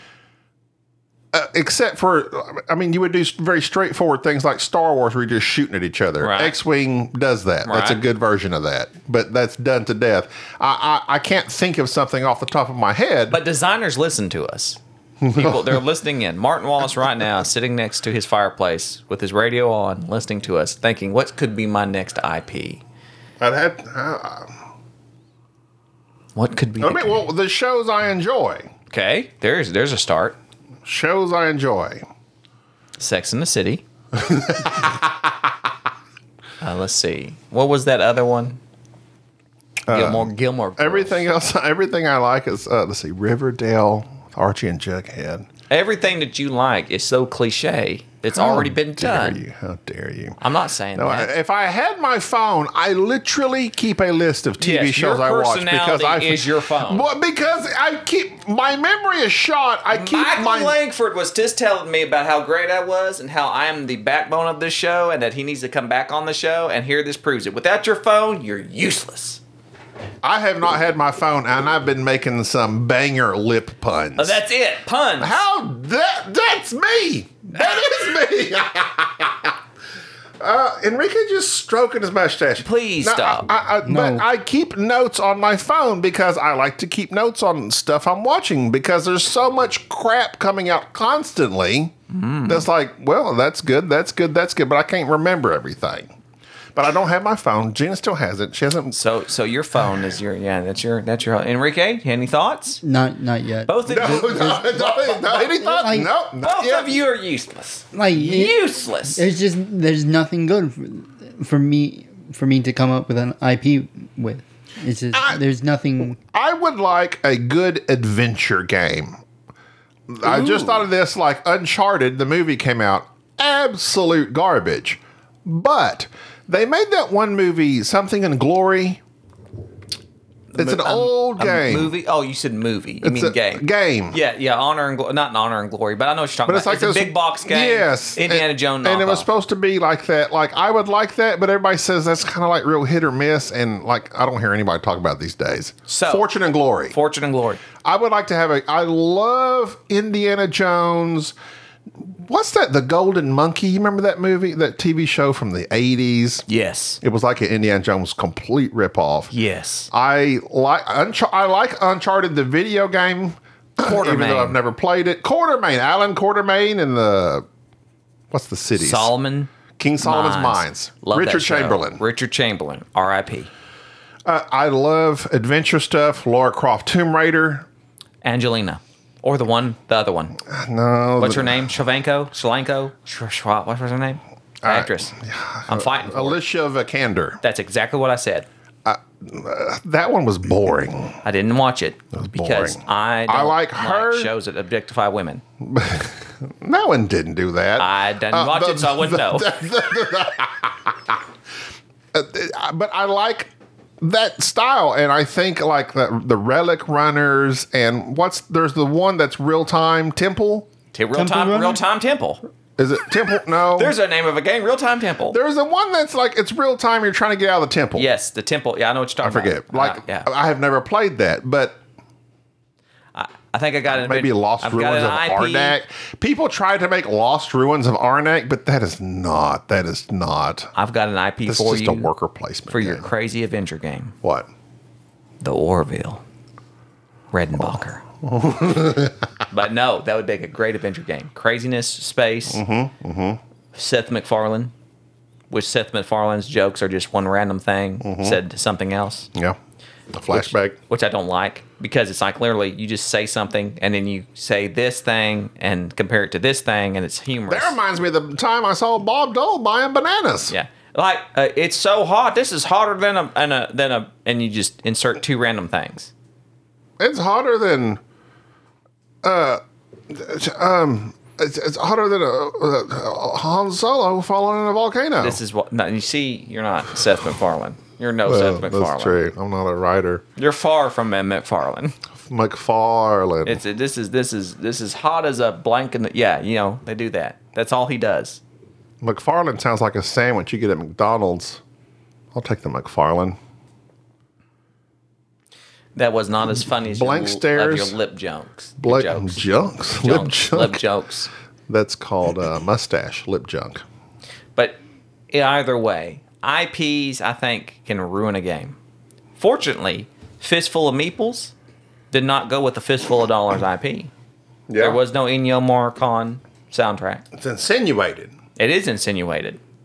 Uh, except for, I mean, you would do very straightforward things like Star Wars, where you're just shooting at each other. Right. X-wing does that. That's a Right. good version of that, but that's done to death. I, I I can't think of something off the top of my head. But designers listen to us. People, they're listening in. Martin Wallace right now is sitting next to his fireplace with his radio on, listening to us, thinking, "What could be my next IP? I'd have. Uh, What could be?" I the mean, game?" well, the shows I enjoy. okay, there's there's a start. Shows I enjoy. Sex in the City. uh, let's see. What was that other one? Gilmore. Gilmore. Girls. Uh, Everything else, everything I like is uh, let's see, Riverdale, Archie and Jughead. Everything that you like is so cliche. It's already been Dare done. you? How dare you? I'm not saying No, I- that. if I had my phone, I literally keep a list of TV Yes, shows your I watch because personality I is your phone. Well, because I keep my memory is shot. I keep Michael my Langford was just telling me about how great I was and how I am the backbone of this show and that he needs to come back on the show. And here this proves it. Without your phone, you're useless. I have not had my phone, and I've been making some banger lip puns. Oh, that's it. Puns. How that that's me. That is me. Uh, Enrique just stroking his mustache. Please No, stop. I, I, But No. I keep notes on my phone because I like to keep notes on stuff I'm watching because there's so much crap coming out constantly. Hmm. That's like, well, that's good, that's good, that's good, but I can't remember everything. But I don't have my phone. Gina still has it. She hasn't. so, so your phone is your yeah. That's your that's your Enrique. Any thoughts? Not not yet. Both of no, you, no, no, no, any thoughts? Like- no, not both yet. of you are useless. Like it, Useless. there's just there's nothing good for, for me for me to come up with an IP with. It's just I- there's nothing. I would like a good adventure game. I just thought of this like Uncharted, the movie came out, absolute garbage. But they made that one movie, Something in Glory. It's an old A game. movie. Oh, you said movie. You It's mean a game? game. Yeah, yeah. Honor and glory. Not an honor and glory, but I know what you're talking But about. it's like it's this a big box game. Yes, Indiana and, Jones. and it was knockoff. supposed to be like that. Like I would like that, but everybody says that's kind of like real hit or miss, and like I don't hear anybody talk about it these days. So- Fortune and Glory. Fortune and glory. I would like to have a. I love Indiana Jones. What's that? The Golden Monkey. You remember that movie, that TV show from the eighties? Yes. It was like an Indiana Jones complete ripoff. Yes. I like Unch- I like Uncharted the video game, even Quartermain. though I've never played it. Quartermain, Alan Quartermain, and the what's the city? Solomon. King Solomon's Mines. Mines. Love that Richard show. Chamberlain. Richard Chamberlain. R.I.P. Uh, I love adventure stuff. Laura Croft, Tomb Raider. Angelina. Or the one, the other one. No, What's the- her name? Shavanko? Shalanko? Sh- Sh- what was her name? Uh, Actress. I'm fighting for it. Alicia Vikander. That's exactly what I said. That one was boring. I didn't watch it because boring. I don't I like her- shows that objectify women. No one didn't do that. Uh, I didn't watch it, so I wouldn't know. Uh, I- but I like that style, and I think like the the Relic Runners and what's there's the one that's real time Temple. T- real time, Runner? real time temple. Is it Temple? No, There's a name of a game. Real time temple. there's the one that's like it's real time. You're trying to get out of the temple. yes, the temple. Yeah, I know what you're I talking forget. about. Like Uh, yeah. I have never played that, but I think I got it. maybe Lost I've got Ruins of an IP. Arnak. People tried to make Lost Ruins of Arnak, but that is not. That is not. I've got an IP This for is just you a worker placement for your game. crazy Avenger game, what? The Orville, Redenbacher. but no, that would make a great Avenger game. Craziness, space. Mm-hmm, mm-hmm. Seth MacFarlane, which Seth MacFarlane's jokes are just one random thing said to something else. Yeah, a flashback. which I don't like because it's like literally you just say something and then you say this thing and compare it to this thing and it's humorous. That reminds me of the time I saw Bob Dole buying bananas. yeah, like uh, it's so hot. This is hotter than a, than a than a and you just insert two random things. It's hotter than, uh, it's, um, it's, it's hotter than a, a, a Han Solo falling in a volcano. This is what no, you see. You're not Seth MacFarlane. You're no Well, Seth that's MacFarlane. true. I'm not a writer. You're far from a MacFarlane. McFarlane. It's this is this is this is hot as a blank. In the, yeah, you know they do that. That's all he does. McFarlane sounds like a sandwich you get at McDonald's. I'll take the McFarlane. That was not as funny as Blank your, stares. Of your lip junks. Black jokes. junks. Lip Junks. junk. Lip jokes. That's called uh, mustache. Lip junk. But either way, IPs I think can ruin a game. Fortunately, Fistful of Meeples did not go with the Fistful of Dollars IP. Yeah. There was no Ennio Morricone soundtrack. It's insinuated. It is insinuated,